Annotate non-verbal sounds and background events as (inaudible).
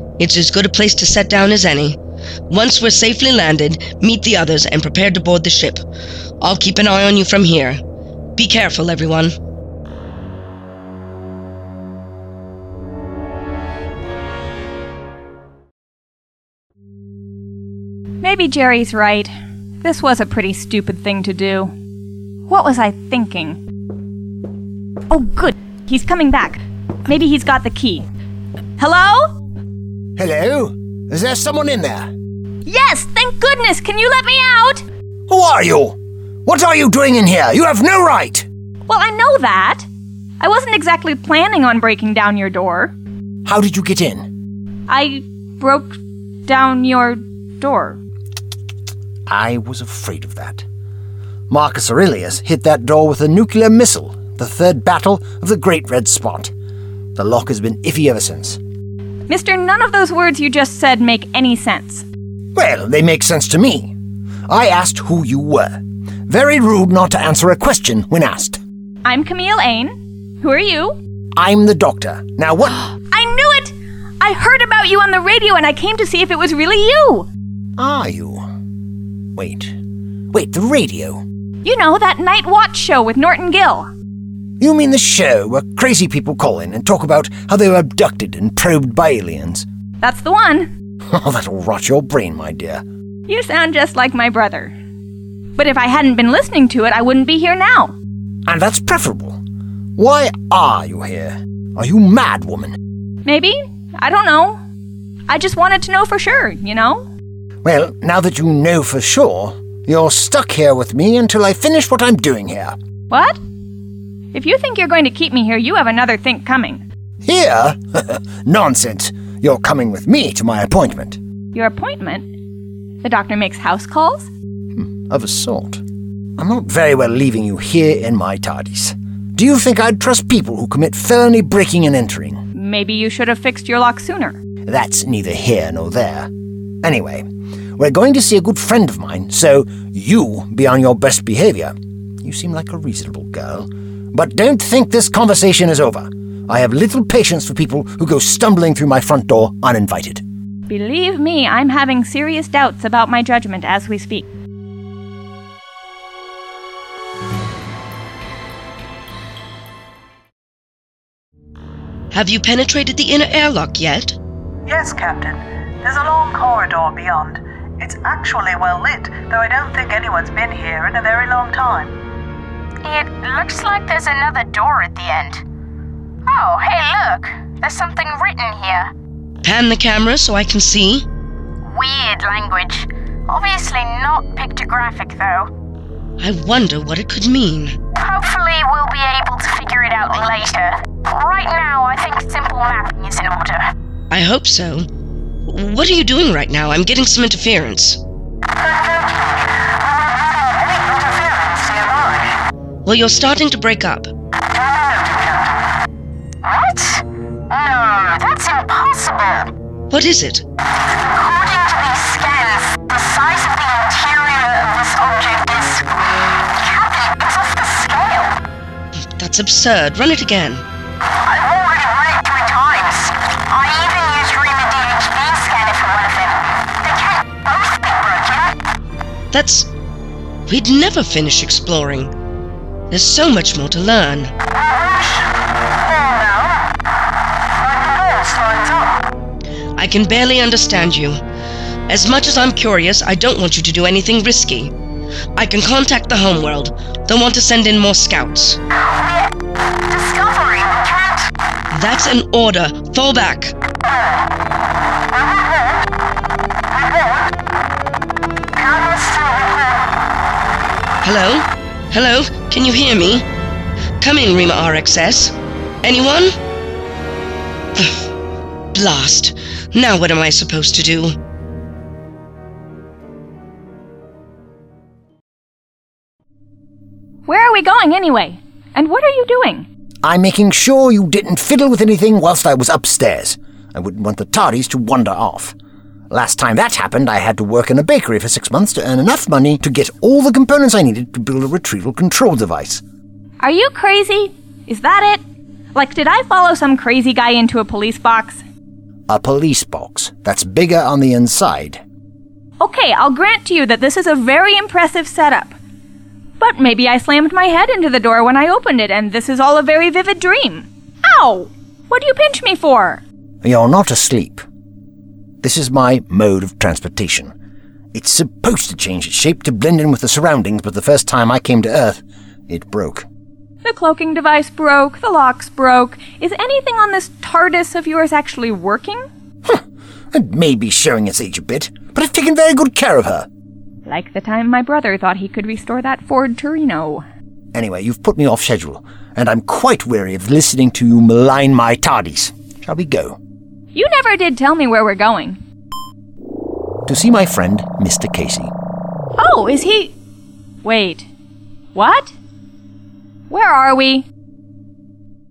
It's as good a place to set down as any. Once we're safely landed, meet the others and prepare to board the ship. I'll keep an eye on you from here. Be careful, everyone. Maybe Jerry's right. This was a pretty stupid thing to do. What was I thinking? Oh, good. He's coming back. Maybe he's got the key. Hello? Hello? Is there someone in there? Yes, thank goodness. Can you let me out? Who are you? What are you doing in here? You have no right! Well, I know that. I wasn't exactly planning on breaking down your door. How did you get in? I broke down your door. I was afraid of that. Marcus Aurelius hit that door with a nuclear missile, the third battle of the Great Red Spot. The lock has been iffy ever since. Mister, none of those words you just said make any sense. Well, they make sense to me. I asked who you were. Very rude not to answer a question when asked. I'm Camille Ain. Who are you? I'm the doctor. Now what? I knew it! I heard about you on the radio and I came to see if it was really you! are you? Wait. Wait, the radio. You know, that night watch show with Norton Gill. You mean the show where crazy people call in and talk about how they were abducted and probed by aliens? (laughs) That's the one. Oh, that'll rot your brain, my dear. You sound just like my brother. But if I hadn't been listening to it, I wouldn't be here now. And that's preferable. Why are you here? Are you mad, woman? Maybe? I don't know. I just wanted to know for sure, you know? Well, now that you know for sure, you're stuck here with me until I finish what I'm doing here. What? If you think you're going to keep me here, you have another think coming. Here? (laughs) Nonsense. You're coming with me to my appointment. Your appointment? The doctor makes house calls? Of a sort. I'm not very well leaving you here in my tardies. Do you think I'd trust people who commit felony breaking and entering? Maybe you should have fixed your lock sooner. That's neither here nor there. Anyway, we're going to see a good friend of mine, so you be on your best behavior. You seem like a reasonable girl. But don't think this conversation is over. I have little patience for people who go stumbling through my front door uninvited. Believe me, I'm having serious doubts about my judgment as we speak. Have you penetrated the inner airlock yet? Yes, Captain. There's a long corridor beyond. It's actually well lit, though I don't think anyone's been here in a very long time. It looks like there's another door at the end. Oh, hey, look! There's something written here. Pan the camera so I can see. Weird language. Obviously not pictographic, though. I wonder what it could mean. Hopefully, we'll be able to figure it out later. Right now, I think simple mapping is in order. I hope so. What are you doing right now? I'm getting some interference. Well, you're starting to break up. What? No, that's impossible. What is it? According to these scans, the size of the interior of this object is. Captain, it's off the scale. That's absurd. Run it again. I've already run it three times. I even used Rima DHB scanner for one of them. They can't both be broken. That's. We'd never finish exploring. There's so much more to learn. I can barely understand you. As much as I'm curious, I don't want you to do anything risky. I can contact the homeworld. They'll want to send in more scouts. Discovery, we can't. That's an order. Fall back. Hello? Hello? Can you hear me? Come in, Rima RXS. Anyone? (sighs) Blast. Now what am I supposed to do? Where are we going anyway? And what are you doing? I'm making sure you didn't fiddle with anything whilst I was upstairs. I wouldn't want the tardies to wander off. Last time that happened, I had to work in a bakery for six months to earn enough money to get all the components I needed to build a retrieval control device. Are you crazy? Is that it? Like, did I follow some crazy guy into a police box? A police box that's bigger on the inside. Okay, I'll grant to you that this is a very impressive setup. But maybe I slammed my head into the door when I opened it, and this is all a very vivid dream. Ow! What do you pinch me for? You're not asleep. This is my mode of transportation. It's supposed to change its shape to blend in with the surroundings, but the first time I came to Earth, it broke. The cloaking device broke, the locks broke. Is anything on this TARDIS of yours actually working? It may be showing its age a bit, but I've taken very good care of her. Like the time my brother thought he could restore that Ford Torino. Anyway, you've put me off schedule, and I'm quite weary of listening to you malign my tardies. Shall we go? You never did tell me where we're going. To see my friend, Mr. Casey. (sighs) Oh, is he. Wait. What? Where are we?